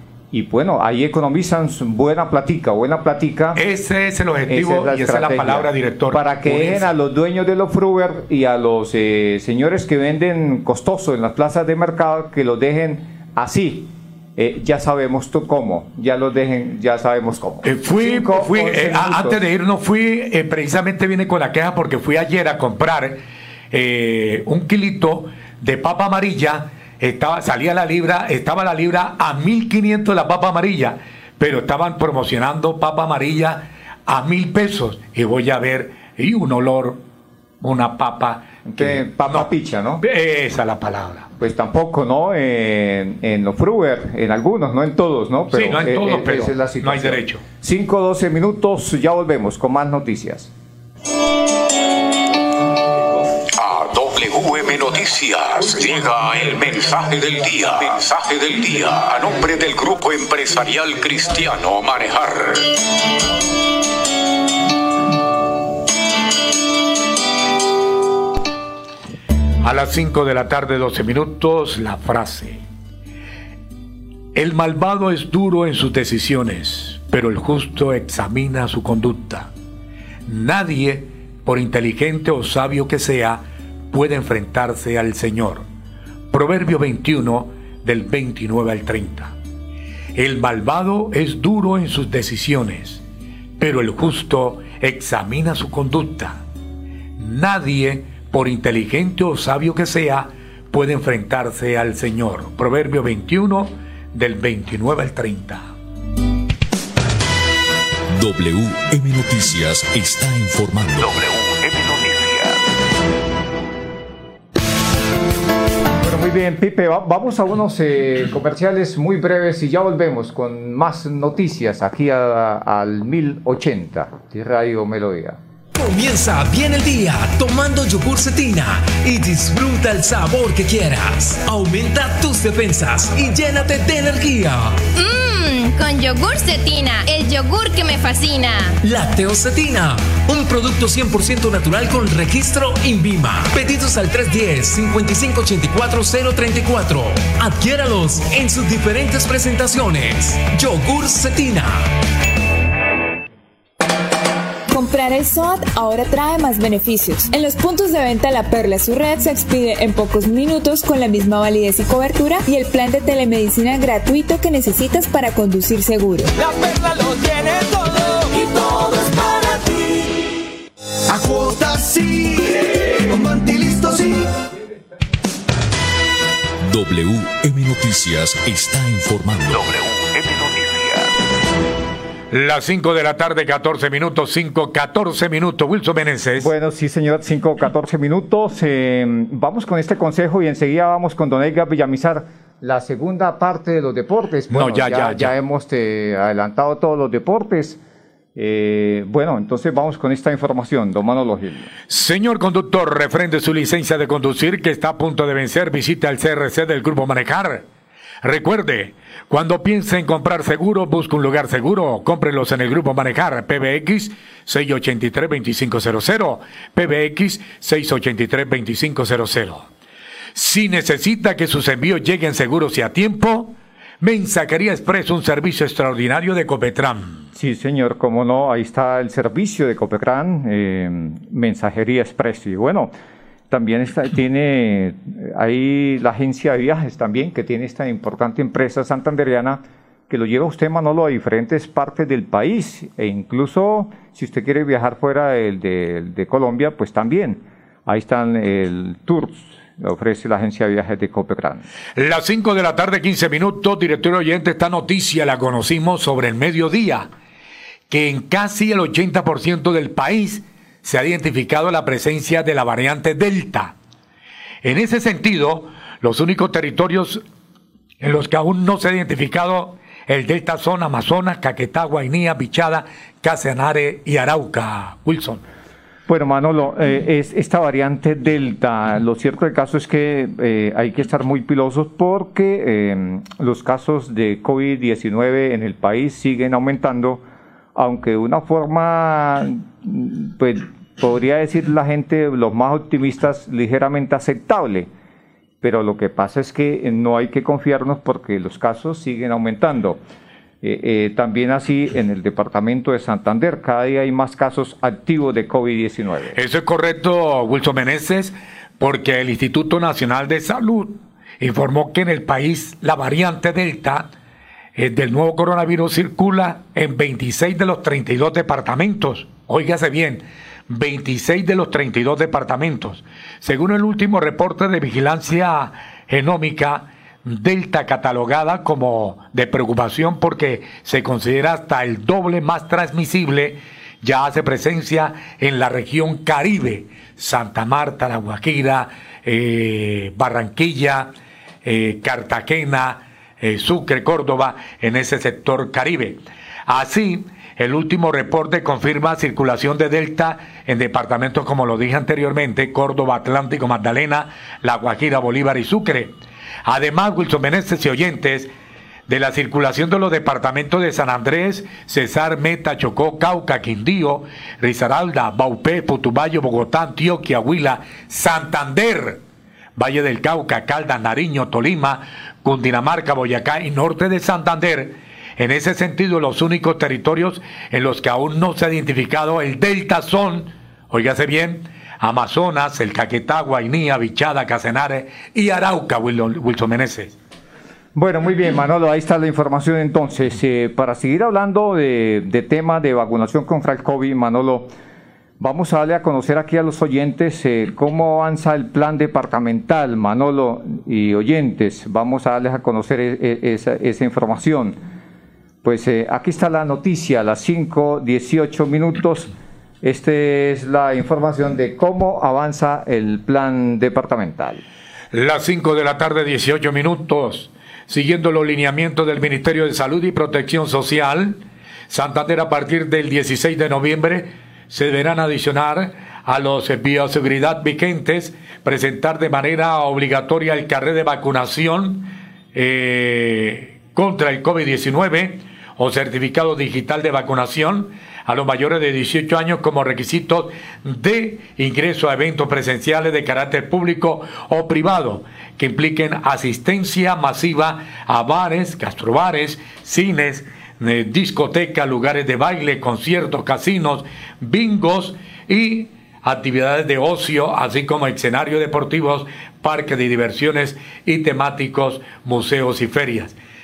y bueno, ahí economizan buena platica, buena platica. Ese es el objetivo y esa es la palabra, director. Para que dejen a los dueños de los Fruber y a los eh, señores que venden costoso en las plazas de mercado, que los dejen así. Eh, ya sabemos tú cómo, ya los dejen, ya sabemos cómo. Eh, fui, fui antes de irnos, fui, precisamente vine con la queja porque fui ayer a comprar un kilito de papa amarilla estaba, salía la libra, estaba la libra a 1500 la papa amarilla, pero estaban promocionando papa amarilla a mil pesos. Y voy a ver, y un olor, una papa. Que, papa picha, ¿no? Esa es la palabra. Pues tampoco, ¿no? En, en los Fruber, en algunos, no en todos, ¿no? sí, no en todos, pero no hay derecho. 5, 12 minutos, ya volvemos con más noticias. WM Noticias llega el mensaje del día. Mensaje del día a nombre del grupo empresarial cristiano Manejar. A las 5 de la tarde, 12 minutos, la frase. El malvado es duro en sus decisiones, pero el justo examina su conducta. Nadie, por inteligente o sabio que sea, puede enfrentarse al Señor. Proverbio 21 del 29 al 30. El malvado es duro en sus decisiones, pero el justo examina su conducta. Nadie, por inteligente o sabio que sea, puede enfrentarse al Señor. Proverbio 21 del 29 al 30. WM Noticias está informando. Bien, Pipe, vamos a unos eh, comerciales muy breves y ya volvemos con más noticias aquí al 1080 de Radio Melodía. Comienza bien el día tomando yogur cetina y disfruta el sabor que quieras. Aumenta tus defensas y llénate de energía. Mmm, con yogur cetina, el yogur que me fascina. Cetina, un producto 100% natural con registro INVIMA. Pedidos al 310-5584-034. Adquiéralos en sus diferentes presentaciones. Yogur cetina. Comprar el SOAT ahora trae más beneficios. En los puntos de venta La Perla su red se expide en pocos minutos con la misma validez y cobertura y el plan de telemedicina gratuito que necesitas para conducir seguro. La Perla lo tiene todo y todo es para ti. A cuotas sí, con listo sí. WM Noticias está informando. WM Noticias. Las 5 de la tarde, 14 minutos, 5, 14 minutos. Wilson Meneses. Bueno, sí, señor, 5, 14 minutos. Eh, vamos con este consejo y enseguida vamos con Don Edgar Villamizar. La segunda parte de los deportes. no, ya, ya, ya, ya. hemos eh, adelantado todos los deportes. Eh, bueno, entonces vamos con esta información, don Manolo Gil. Señor conductor, refrende su licencia de conducir que está a punto de vencer, visite al CRC del Grupo Manejar. Recuerde, cuando piense en comprar seguro, busque un lugar seguro. Cómprelos en el Grupo Manejar, PBX 683-2500, PBX 683-2500. Si necesita que sus envíos lleguen seguros y a tiempo, Mensajería Express, un servicio extraordinario de Copetran. Sí, señor, cómo no, ahí está el servicio de Copetran, eh, Mensajería Express. Y bueno, también está, tiene ahí la agencia de viajes también, que tiene esta importante empresa santanderiana que lo lleva usted, Manolo, a diferentes partes del país. E incluso si usted quiere viajar fuera de, de Colombia, pues también. Ahí están el Tours ofrece la agencia de viajes de Copecran. Las 5 de la tarde, 15 minutos, director oyente, esta noticia la conocimos sobre el mediodía, que en casi el 80% del país se ha identificado la presencia de la variante Delta. En ese sentido, los únicos territorios en los que aún no se ha identificado el Delta son Amazonas, Caquetá, Guainía, Bichada, Casanare y Arauca. Wilson. Bueno, Manolo, eh, es esta variante Delta, lo cierto del caso es que eh, hay que estar muy pilosos porque eh, los casos de COVID-19 en el país siguen aumentando, aunque de una forma, pues podría decir la gente, los más optimistas, ligeramente aceptable. Pero lo que pasa es que no hay que confiarnos porque los casos siguen aumentando. Eh, eh, también así en el departamento de Santander, cada día hay más casos activos de COVID-19. Eso es correcto, Wilson Meneses, porque el Instituto Nacional de Salud informó que en el país la variante Delta del nuevo coronavirus circula en 26 de los 32 departamentos. Óigase bien, 26 de los 32 departamentos. Según el último reporte de vigilancia genómica, Delta catalogada como de preocupación porque se considera hasta el doble más transmisible, ya hace presencia en la región Caribe, Santa Marta, La Guajira, eh, Barranquilla, eh, Cartagena, eh, Sucre, Córdoba, en ese sector Caribe. Así, el último reporte confirma circulación de Delta en departamentos como lo dije anteriormente, Córdoba, Atlántico, Magdalena, La Guajira, Bolívar y Sucre. Además, Wilson Meneses y oyentes, de la circulación de los departamentos de San Andrés, Cesar, Meta, Chocó, Cauca, Quindío, Risaralda, Baupé, Putumayo, Bogotá, Antioquia, Huila, Santander, Valle del Cauca, Caldas, Nariño, Tolima, Cundinamarca, Boyacá y norte de Santander. En ese sentido, los únicos territorios en los que aún no se ha identificado el delta son, oígase bien, Amazonas, el Caquetá, Guainía, Bichada, Casenare y Arauca, Wilson Meneses. Bueno, muy bien, Manolo, ahí está la información entonces. Eh, para seguir hablando de, tema de vacunación contra el COVID, Manolo, vamos a darle a conocer aquí a los oyentes eh, cómo avanza el plan departamental, Manolo y oyentes. Vamos a darles a conocer e, e, esa, información. Pues eh, aquí está la noticia, a las 5, 18 minutos. Esta es la información de cómo avanza el plan departamental. Las 5 de la tarde, 18 minutos. Siguiendo los lineamientos del Ministerio de Salud y Protección Social, Santander a partir del 16 de noviembre se deberán adicionar a los bioseguridad vigentes presentar de manera obligatoria el carnet de vacunación eh, contra el COVID-19 o certificado digital de vacunación a los mayores de 18 años como requisito de ingreso a eventos presenciales de carácter público o privado que impliquen asistencia masiva a bares, gastrobares, cines, eh, discotecas, lugares de baile, conciertos, casinos, bingos y actividades de ocio, así como escenarios deportivos, parques de diversiones y temáticos, museos y ferias.